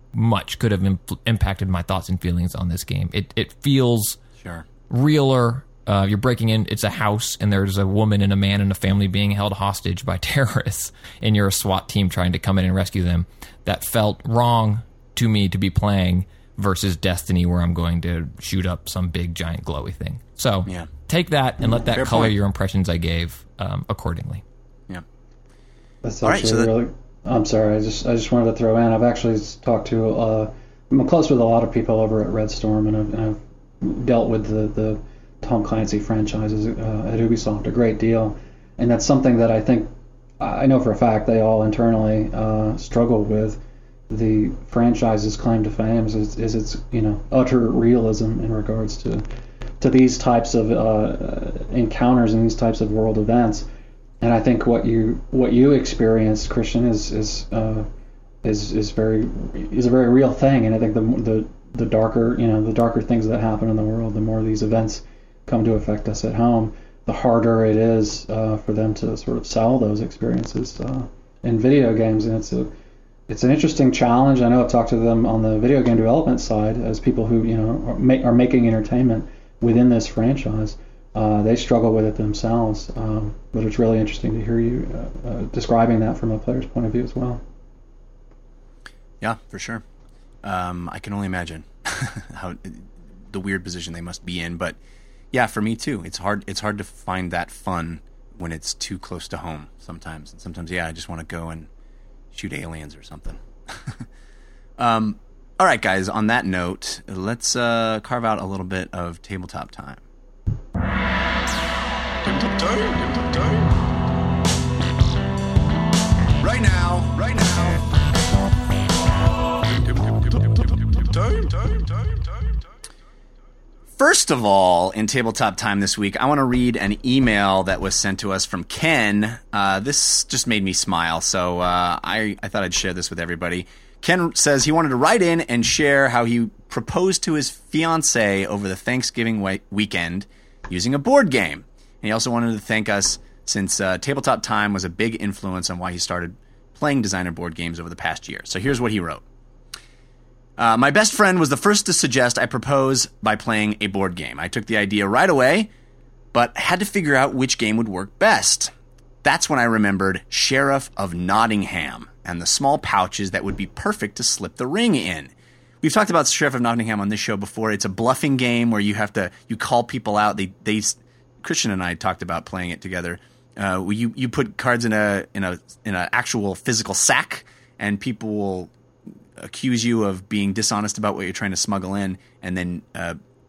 much could have imp- impacted my thoughts and feelings on this game. It it feels Sure. realer. Uh, you're breaking in. It's a house, and there's a woman and a man and a family being held hostage by terrorists, and you're a SWAT team trying to come in and rescue them. That felt wrong to me to be playing versus Destiny, where I'm going to shoot up some big giant glowy thing. So Yeah. take that and let that Fair color point. your impressions I gave um, accordingly. Yeah. That's All right, actually so that- really. I'm sorry. I just I just wanted to throw in. I've actually talked to. Uh, I'm close with a lot of people over at Red Storm, and I've, and I've dealt with the the Tom Clancy franchises uh, at Ubisoft a great deal, and that's something that I think I know for a fact they all internally uh, struggle with. The franchise's claim to fame is, is its you know utter realism in regards to to these types of uh, encounters and these types of world events and I think what you what you experienced, Christian, is is uh, is is very is a very real thing. And I think the the the darker you know the darker things that happen in the world, the more these events come to affect us at home, the harder it is uh, for them to sort of sell those experiences uh, in video games. And it's a it's an interesting challenge. I know I've talked to them on the video game development side as people who you know are, ma- are making entertainment within this franchise. Uh, they struggle with it themselves, um, but it's really interesting to hear you uh, uh, describing that from a player's point of view as well. Yeah, for sure. Um, I can only imagine how the weird position they must be in, but yeah, for me too. It's hard. It's hard to find that fun when it's too close to home sometimes. And sometimes, yeah, I just want to go and shoot aliens or something. um, all right, guys. On that note, let's uh, carve out a little bit of tabletop time. Right now, right now. First of all, in tabletop time this week, I want to read an email that was sent to us from Ken. Uh, this just made me smile, so uh, I, I thought I'd share this with everybody. Ken says he wanted to write in and share how he proposed to his fiancee over the Thanksgiving we- weekend using a board game. And he also wanted to thank us since uh, tabletop time was a big influence on why he started playing designer board games over the past year. So here's what he wrote. Uh, my best friend was the first to suggest I propose by playing a board game. I took the idea right away, but had to figure out which game would work best. That's when I remembered Sheriff of Nottingham and the small pouches that would be perfect to slip the ring in. We've talked about Sheriff of Nottingham on this show before. It's a bluffing game where you have to you call people out. They they Christian and I talked about playing it together uh, you you put cards in a in a in an actual physical sack, and people will accuse you of being dishonest about what you're trying to smuggle in, and then uh,